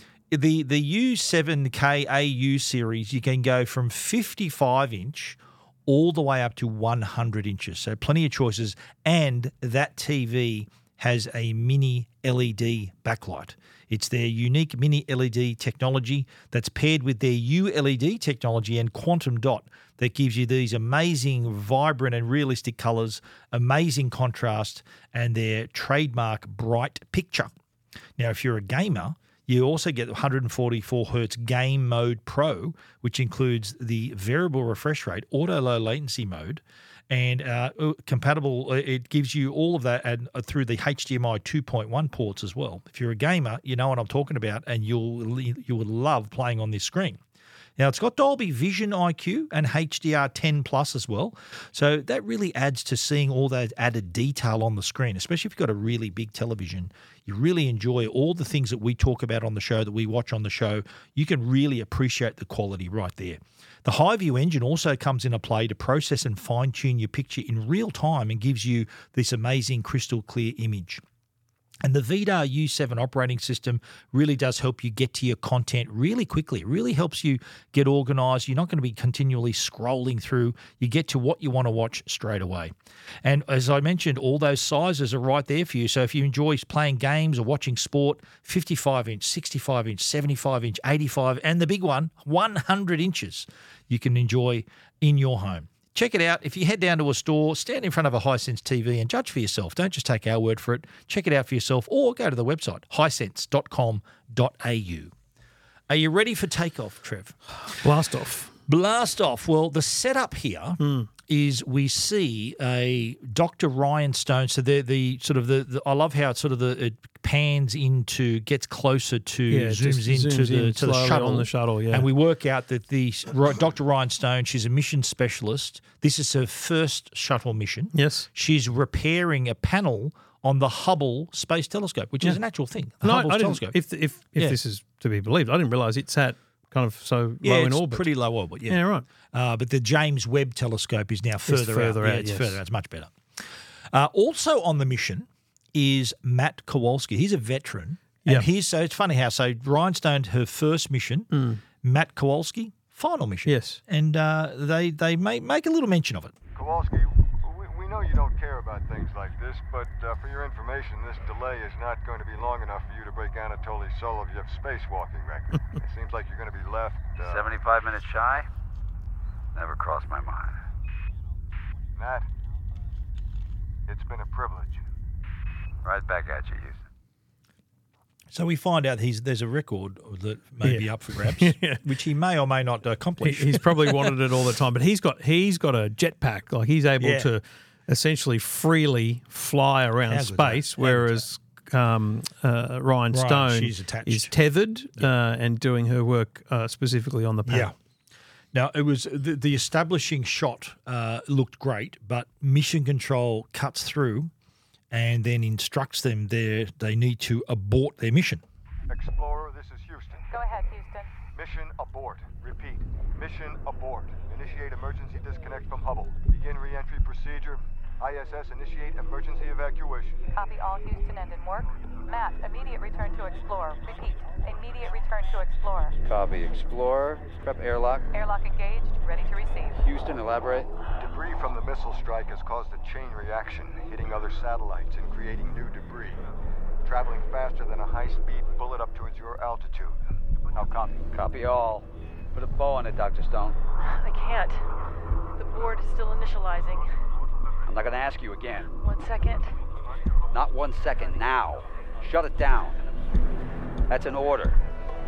the the U7K AU series, you can go from 55 inch all the way up to 100 inches. So plenty of choices, and that TV has a mini LED backlight. It's their unique mini LED technology that's paired with their ULED technology and quantum dot that gives you these amazing, vibrant, and realistic colors, amazing contrast, and their trademark bright picture. Now, if you're a gamer, you also get the 144 hertz game mode pro, which includes the variable refresh rate, auto low latency mode, and uh, compatible. uh, It gives you all of that and uh, through the HDMI 2.1 ports as well. If you're a gamer, you know what I'm talking about, and you'll you will love playing on this screen. Now it's got Dolby Vision IQ and HDR10 Plus as well, so that really adds to seeing all that added detail on the screen. Especially if you've got a really big television, you really enjoy all the things that we talk about on the show that we watch on the show. You can really appreciate the quality right there. The Highview engine also comes into play to process and fine tune your picture in real time and gives you this amazing crystal clear image. And the VDAR U7 operating system really does help you get to your content really quickly. It really helps you get organized. You're not going to be continually scrolling through. You get to what you want to watch straight away. And as I mentioned, all those sizes are right there for you. So if you enjoy playing games or watching sport, 55 inch, 65 inch, 75 inch, 85, and the big one, 100 inches, you can enjoy in your home. Check it out. If you head down to a store, stand in front of a Hisense TV and judge for yourself. Don't just take our word for it. Check it out for yourself or go to the website, hisense.com.au. Are you ready for takeoff, Trev? Blast off. Blast off. Well, the setup here is Hmm. we see a Dr. Ryan Stone. So the the sort of the, the I love how it sort of the it pans into gets closer to Yeah, it just zooms into zooms the in to the slowly shuttle on the shuttle, yeah. And we work out that the Ri- Dr. Ryan Stone. She's a mission specialist. This is her first shuttle mission. Yes. she's repairing a panel on the Hubble Space Telescope, which is an actual thing. The No, I Hubble didn't- Telescope. If if, if Yeah. this is to be believed, I didn't realize it sat kind of so yeah, low in it's orbit. pretty low orbit. yeah, right. Uh, but the James Webb Telescope is now further, further out. Yeah, out, it's yes. further out. It's much better. Uh, also on the mission is Matt Kowalski. He's a veteran. Yeah. And he's so it's funny how so Ryan Stone her first mission, Matt Kowalski final mission. Mm. Yes. and uh, they they make make a little mention of it. Kowalski, we, we know you don't care about things like this, but uh, for your information, this delay is not going to be long enough for you to break Anatoly Solovyev's spacewalking record. it seems like you're going to be left. Uh, 75 minutes shy? Never crossed my mind. Matt, it's been a privilege. Right back at you, Houston. So we find out he's there's a record that may be up for grabs, which he may or may not He- accomplish. he's probably wanted it all the time, but he's got he's got a jetpack. Like he's able Yeah. to essentially freely fly around How good's that? space, How whereas um, uh, Ryan Right, Stone she's attached. is tethered uh, and doing her work uh, specifically on the Yeah. panel. Now it was the, the establishing shot uh, looked great, but Mission Control cuts through and then instructs them there they need to abort their mission. Explorer, this is Houston. Go ahead, Houston. Mission abort. Repeat. Mission abort. Initiate emergency disconnect from Hubble. Begin re-entry procedure. ISS initiate emergency evacuation. Copy all Houston and in work. Matt, immediate return to Explorer. Repeat, immediate return to Explorer. Copy. Explorer. Prep airlock. Airlock engaged, ready to receive. Houston, elaborate. Debris from the missile strike has caused a chain reaction, hitting other satellites and creating new debris. Traveling faster than a high speed bullet up to its your altitude. I'll copy. Copy all. Put a bow on it, Dr. Stone. I can't. The board is still initializing. I'm not going to ask you again. One second. Not one second now. Shut it down. That's an order.